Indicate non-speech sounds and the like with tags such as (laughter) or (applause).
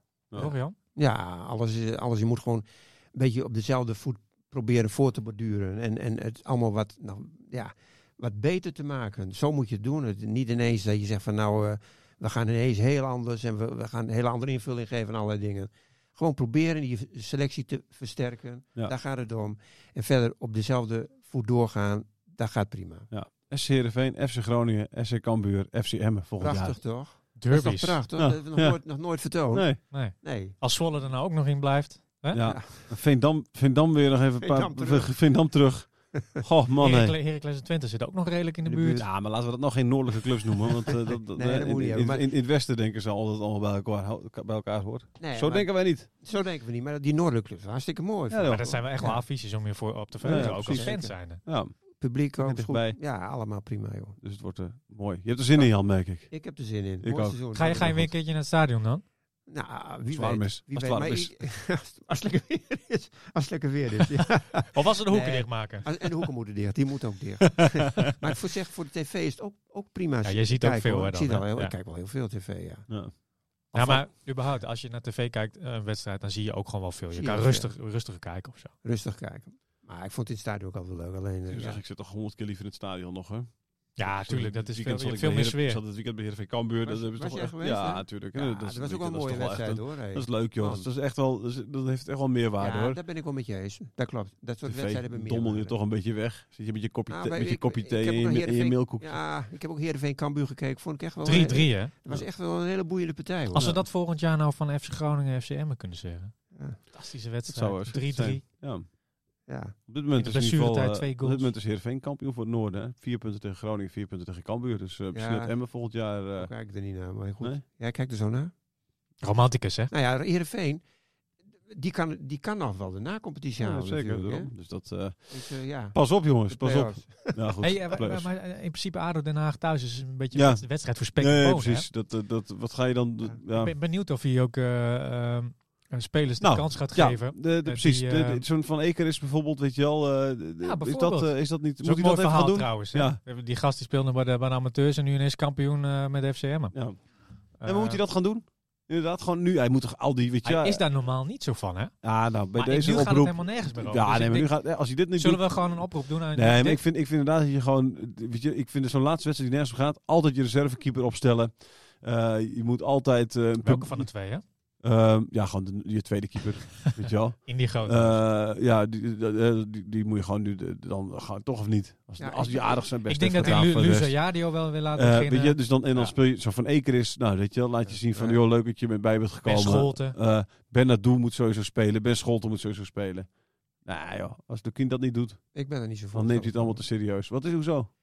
Ja. Toch Jan? Ja, alles, is- alles. Je moet gewoon een beetje op dezelfde voet proberen voor te borduren. En, en het allemaal wat, nou, ja, wat beter te maken. Zo moet je het doen. Het, niet ineens dat je zegt van nou, eh, we gaan ineens heel anders en we, we gaan een hele andere invulling geven aan allerlei dingen. Gewoon proberen je selectie te versterken. Ja. Daar gaat het om. En verder op dezelfde voet doorgaan. Dat gaat prima. SC Heerenveen, FC Groningen, SC Cambuur, FC Emmen volgend Prachtig toch? Dat is toch Derbies. prachtig? Ja. Dat hebben we Ja. nog, nooit, nog nooit vertoond. jaar. Nee. Nee, Nee. Als Zwolle er nou ook nog in blijft. Hè? ja. Veendam, Veendam weer nog even een paar... Veendam terug. Veendam (laughs) terug. Goh, man hé. Heracles, Heracles en Twente zitten ook nog redelijk in de, In de buurt. Ah, Ja, maar laten we dat nog geen noordelijke clubs noemen. Want eh, dat, dat, Nee, eh, dat moet in, niet in, hebben, maar- in- in het westen denken ze al dat het allemaal bij elkaar, hou- bij elkaar hoort. Nee, Zo maar- denken wij niet. Zo denken we niet, maar die noordelijke clubs, hartstikke mooi. Ja, Maar dat zijn wel echt wel Ja. affiches om je voor op te verheugen. Ja, ja, ook als precies. fans zijn. Ja, Publiek ook Lekker is dichtbij. goed. Ja, allemaal prima, joh. dus het wordt eh, mooi. Je hebt er zin in, Jan, merk ik. Ik heb er zin in. Ik Mooi ook. seizoen. Ga je, ga je weer een keertje naar het stadion dan? Nou, Als wie het warm weet. is. Wie Als het weet. warm maar is. ik- (laughs) als het lekker weer is. Als het lekker weer is. (laughs) Ja. Of was het de hoeken Nee. dichtmaken? Als- En de hoeken moeten dicht. Die moeten (laughs) ook dicht. maar ik voor zeg, voor de tv is het ook, ook prima. Ja, jij ziet ook Kijk, veel, hoor. hè, Ik, dan, zie hè? wel heel- Ja. ik kijk wel heel veel tv, ja. Ja. Ja, Of- maar überhaupt, als je naar tv kijkt, eh, een wedstrijd, dan zie je ook gewoon wel veel. Je Zie kan je ook rustig, rustiger kijken of zo. Rustig kijken. Maar ik vond dit stadion ook altijd leuk. Alleen, Dus eh, ja. zeg, ik zit toch honderd keer liever in het stadion nog, hè? Ja, Sorry, tuurlijk. Dat dit is veel, weekend zat je hebt ik bij veel Heeren- meer Ik sfeer. zat het weekend bij Heerenveen Cambuur. Was- dat hebben ze was toch jij echt- geweest, Ja, hè? natuurlijk. Ja, dat was ook wel dat is een mooie toch echt wedstrijd, een- hoor. hè. Dat is leuk, joh. Want- Dat, is echt wel, dat is- dat heeft echt wel meerwaarde, Ja, hoor. daar ben ik wel met je eens. Dat klopt. Dat soort TV wedstrijden hebben meer dommel je waarde. toch een beetje weg. Zit je met je kopje, Ah, thee- maar met je ik- kopje ik thee en heb ook je, nog en je Heerenveen- mailkoekje. Ja, ik heb ook Heerenveen Cambuur gekeken. Vond ik echt wel... 3-3, hè? Het was echt wel een hele boeiende partij. Hoor. Als we dat volgend jaar nou van FC Groningen en FC Emmen kunnen zeggen. Ja. Fantastische Dat zou wedstrijd. eens 3-3. Ja. Ja. Op dit moment de is in ieder geval, blessuretijd eh, twee op dit goals. moment is Heerenveen kampioen voor het noorden. Hè? Vier punten tegen Groningen, vier punten tegen Cambuur. Dus eh misschien Ja. dat Emmen volgend jaar... eh, Daar kijk ik er niet naar, maar goed. nee? Jij kijkt er zo naar. Romanticus, hè? Nou ja, Heerenveen, die kan, die kan nog wel de na-competitie Ja, halen zeker. natuurlijk, hè. daarom. Dus dat, eh, Dus, eh, ja. pas op jongens, De pas op. play-offs. Nou goed, Hey, eh, maar, play-offs. maar- maar, eh, in principe ADO Den Haag thuis is een beetje Ja. een wed- wedstrijd voor spek en Nee, bonen, hè? precies. Dat, eh, dat, wat ga je dan... Ja. ja. Ik ben benieuwd of hij ook eh, ehm, eh, spelers de Nou, kans gaat Ja, geven. de, de- precies. De- de- eh, Zo'n Van Eker is bijvoorbeeld, weet je wel... eh, de- de- Is, bijvoorbeeld. dat, eh, is dat niet... Dat Moet is hij dat even gaan ook een mooi verhaal doen? trouwens. hè. Ja. Die gast die speelde bij de, bij de amateurs en nu ineens kampioen eh, met FCM. Ja. En hoe moet hij dat gaan doen? Inderdaad, gewoon nu. Hij moet toch al die... Weet je, Hij is daar normaal niet zo van, hè? Ja, nou, bij Maar deze nu gaat het oproep... helemaal nergens meer over. Ja, Dus nee, ik maar nu denk, gaat, eh, als hij dit niet Zullen doet- we gewoon een oproep doen aan Nee, maar Dick? ik vind, ik vind inderdaad dat je gewoon... Weet je, ik vind het zo'n laatste wedstrijd die nergens om gaat... altijd je reservekeeper opstellen. Eh, je moet altijd... eh, een Welke pub- van de twee, hè? Ehm, ja, gewoon de- je tweede keeper, (laughs) weet je wel. In die grote. Eh, ja, die, die, die- die, die moet je gewoon nu de- dan gewoon, toch of niet. Als, Ja, als ik- die aardig zijn best ik denk dat heeft hij gedaan Lu voor de Luza rest. Jadio wel wil laten Eh, beginnen. weet je, dus dan, en dan Ja. speel je zo van Eker is, nou weet je wel, laat je zien van, Ja. joh, leuk dat je met bij bent ben gekomen. Scholten. Eh, ben Nadoe moet sowieso spelen, Ben Scholten moet sowieso spelen. Nou joh, als de kind dat niet doet, Ik ben er niet zo van. dan neemt hij het allemaal te serieus. Wat is hoezo?